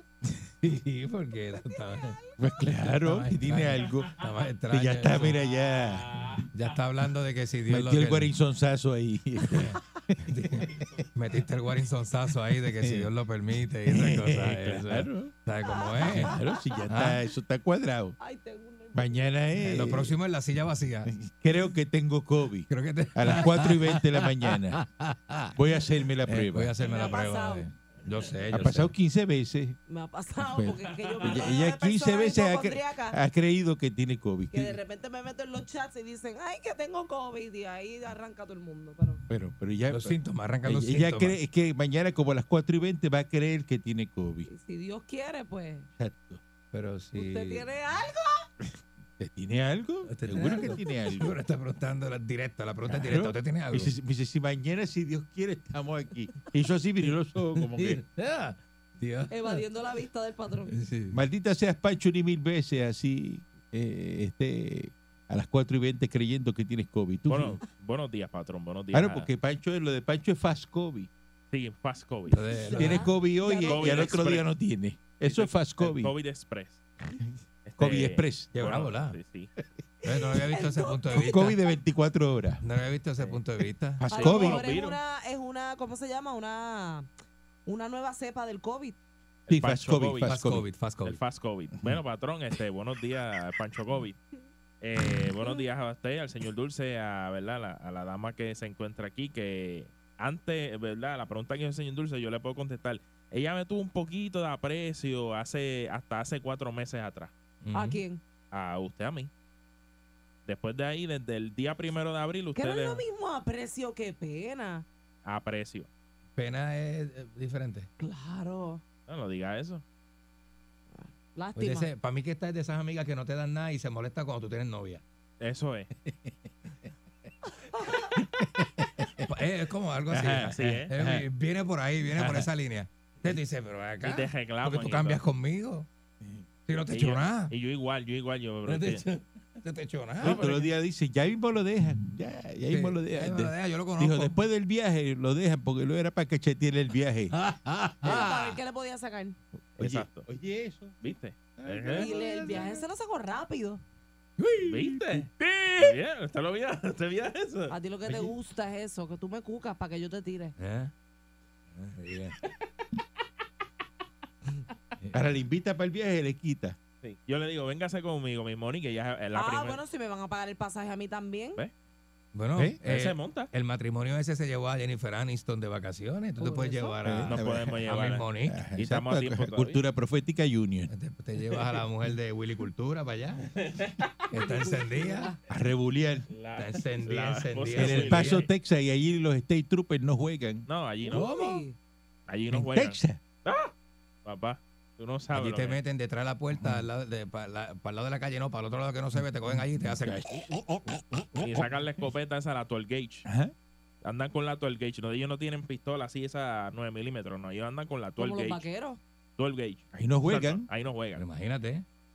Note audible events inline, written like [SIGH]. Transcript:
Sí, porque está, está [LAUGHS] Pues claro, Está te tiene extraño. algo. más Que extraño. ya está, eso. mira, ya Ya está hablando de que si Dios lo metió el permite- guarinzonzazo ahí. [LAUGHS] Metiste el guarinzonzazo ahí de que si Dios lo permite y [LAUGHS] esas cosas. eso. claro, ¿Sabes cómo es? claro, si ya está, Ah. eso está cuadrado. Ay, tengo un. Mañana Eh, es... Lo próximo es la silla vacía. Creo que tengo COVID. Creo que te. A las 4 y 20 de la [LAUGHS] mañana. Voy a hacerme la Eh, voy a prueba. hacerme Me ha la prueba. pasado. de- Yo sé. Ha yo pasado sé. 15 veces. Me ha pasado Pues, porque es que yo me Ella, rodeé de ella 15 personas veces ha, cre- hipocondríacas. ha creído que tiene COVID. que de repente me meto en los chats y dicen, ay, que tengo COVID, y ahí arranca todo el mundo. Pero Pero, pero ya. pues, Los síntomas, arrancan los Ella síntomas. cree que mañana, como a las 4 y 20, va a creer que tiene COVID. si Dios quiere, pues, Exacto. Pero si. usted tiene algo. ¿Te tiene algo? ¿Te tiene Seguro que algo? tiene [LAUGHS] algo. Ahora está preguntando la- directa, la pregunta es Claro. directa. ¿Usted tiene Me algo? [LAUGHS] dice, me dice, si mañana, si Dios quiere, estamos aquí. Y yo así miré los ojos como [LAUGHS] que. Ah, Dios. Evadiendo la vista del patrón. Sí. Maldita seas Pancho ni mil veces así eh, este, a las 4 y 20 creyendo que tienes COVID. Tú, Bueno, buenos días, patrón. Buenos días. claro, porque Pancho, lo de Pancho es fast COVID. Sí, Fast COVID. Lo de- lo- Tiene COVID hoy Ya y, no. y al otro COVID día no tiene. Eso es fast El COVID. [LAUGHS] COVID Express. Este, COVID Express. Qué bueno, bravo, la. Sí, sí. eh, no había visto ese punto de vista. COVID de 24 horas. No había visto ese Sí. punto de vista. Fast A lo COVID. mejor es Virus. una, es una, ¿cómo se llama? Una, una nueva cepa del COVID. Sí, El fast Pancho COVID, COVID. fast Fast COVID, fast El COVID. Fast COVID. Bueno, patrón, este, buenos días, Pancho COVID. Eh, buenos días a usted, al señor Dulce, a, ¿verdad? La, a la dama que se encuentra aquí, que antes, ¿verdad? La pregunta que hizo el señor Dulce, yo le puedo contestar. Ella me tuvo un poquito de aprecio hace, hasta hace cuatro meses atrás. Ujú. ¿A quién? A usted, a mí. Después de ahí, desde el día primero de abril, Que usted no es dejó- lo mismo aprecio que pena. aprecio. Pena es eh, diferente. Claro. No, no diga eso. Lástima. para mí que esta es de esas amigas que no te dan nada y se molesta cuando tú tienes novia. Eso [LAUGHS] es. Pa- eh, es como algo así. Ajá, sí, ¿eh? Eh, Ajá. vi- viene por ahí, viene por esa línea. Usted dice, pero Y acá, te porque reclaman. tú y cambias todo. conmigo. Si no te Y echo yo- nada. Y yo igual, yo igual, yo. No pero te es que- echo, no te echo nada. El otro día dice, ya mismo lo dejan. Ya, ya Ah, Sí, mismo lo ahí dejan. me lo deja, yo lo conozco. Dijo, después del viaje lo dejan porque lo era para cachetear el viaje. Ah, ah, Pero para ah. ver qué le podía sacar. Oye, Exacto. Oye, eso. ¿Viste? Y le- el viaje se lo sacó rápido. ¿Viste? Muy Bien, usted lo vio, [LAUGHS] usted vio eso. A ti lo que te gusta es eso, que tú me cucas para que yo te tire. ¿Eh? Ah, bien. Ahora le invita para el viaje y le quita. Sí. Yo le digo, véngase conmigo, mi Moni, que ya es la ah, primera. bueno, si me van a pagar el pasaje a mí también. Ve. Bueno, ¿Eh? Él eh, se monta. el matrimonio ese se llevó a Jennifer Aniston de vacaciones. Tú te Por puedes eso. llevar Eh, a, No Ah, podemos a Miss llevar. Monique. Ajá, Y estamos a exacto, tiempo todavía. Cultura Profética Junior. Te, te llevas a la mujer de Willy Cultura para allá. que Está encendida. A rebuliar. La- Está encendida, la encendida. esposa En En de Eso El es Willy. Paso, Texas, y allí los State Troopers no juegan. No, allí no. ¿Cómo? Allí no En juegan. Texas. Papá, tú no sabes. Allí lo te que es. meten detrás de la puerta, al lado de- para la- para el lado de la calle, no, para el otro lado que no se ve, te cogen allí y te hacen. Y sacan la escopeta esa, la 12 gauge. Ajá. Andan con la 12 gauge. No, ellos no tienen pistola así, esa 9 milímetros. No, ellos andan con la Como 12 los gauge. vaqueros. 12 gauge. Ahí no No, juegan. Ahí no Pero juegan. imagínate.